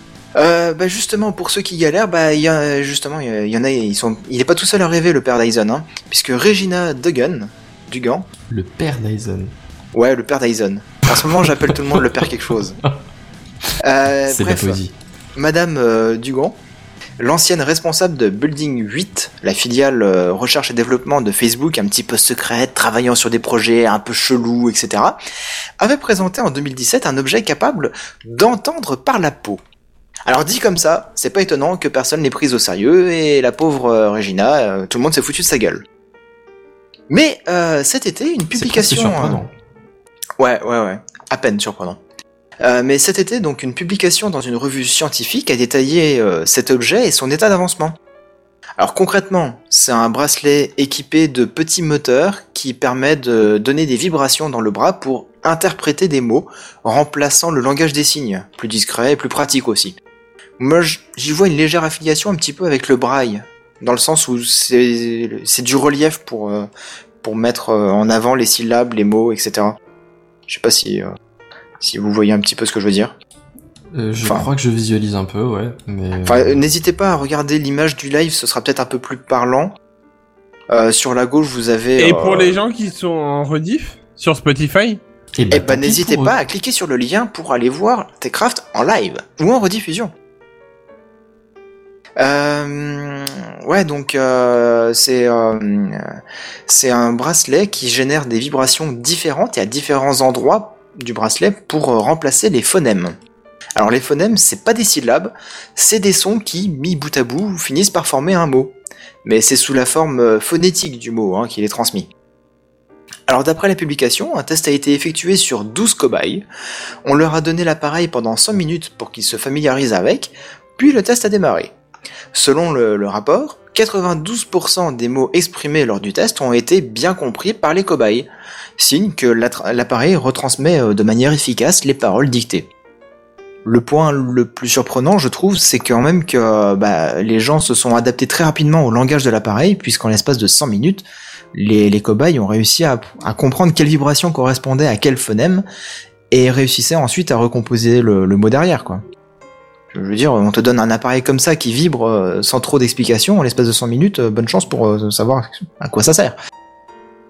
Euh, bah justement, pour ceux qui galèrent, bah, il y a, justement, il y a- il y en a, ils sont, il n'est pas tout seul à rêver, le père Dyson, hein, puisque Regina Dugan, Dugan, Le père Dyson. ouais, le père Dyson. En ce moment, j'appelle tout le monde le père quelque chose. Euh, C'est de la bref, poésie. Madame euh, Dugan, l'ancienne responsable de Building 8, la filiale euh, recherche et développement de Facebook, un petit peu secrète, travaillant sur des projets un peu chelous, etc., avait présenté en 2017 un objet capable d'entendre par la peau. Alors dit comme ça, c'est pas étonnant que personne n'ait prise au sérieux et la pauvre euh, Regina, euh, tout le monde s'est foutu de sa gueule. Mais euh, cet été, une C'est presque publication... hein, surprenant. Ouais, ouais, ouais. À peine surprenant. Euh, mais cet été, donc, une publication dans une revue scientifique a détaillé euh, cet objet et son état d'avancement. Alors concrètement, c'est un bracelet équipé de petits moteurs qui permet de donner des vibrations dans le bras pour interpréter des mots, remplaçant le langage des signes, plus discret et plus pratique aussi. Moi, j- j'y vois une légère affiliation un petit peu avec le braille, dans le sens où c'est c'est du relief pour, euh, pour mettre euh, en avant les syllabes, les mots, etc. Je sais pas si, euh, si vous voyez un petit peu ce que je veux dire. Euh, je Enfin. crois que je visualise un peu, ouais. Mais... Enfin, euh, n'hésitez pas à regarder l'image du live, ce sera peut-être un peu plus parlant. Euh, sur la gauche, vous avez. Et euh, pour les gens qui sont en rediff sur Eh Spotify, Eh ben, ben, tant pis n'hésitez pour pas eux. à cliquer sur le lien pour aller voir Techcraft en live ou en rediffusion. Euh, ouais, donc euh, c'est euh, c'est un bracelet qui génère des vibrations différentes et à différents endroits du bracelet pour euh, remplacer les phonèmes. Alors les phonèmes, c'est pas des syllabes, c'est des sons qui, mis bout à bout, finissent par former un mot. Mais c'est sous la forme euh, phonétique du mot hein, qu'il est transmis. Alors d'après la publication, un test a été effectué sur 12 cobayes. On leur a donné l'appareil pendant 100 minutes pour qu'ils se familiarisent avec, puis le test a démarré. Selon le, le rapport, 92% des mots exprimés lors du test ont été bien compris par les cobayes, signe que l'attra- l'appareil retransmet euh, de manière efficace les paroles dictées. Le point le plus surprenant, je trouve, c'est quand même que euh, bah, les gens se sont adaptés très rapidement au langage de l'appareil, puisqu'en l'espace de 100 minutes, les, les cobayes ont réussi à, à comprendre quelle vibration correspondait à quel phonème et réussissaient ensuite à recomposer le, le mot derrière, quoi. Je veux dire, on te donne un appareil comme ça qui vibre euh, sans trop d'explications en l'espace de 100 minutes, euh, bonne chance pour euh, savoir à quoi ça sert.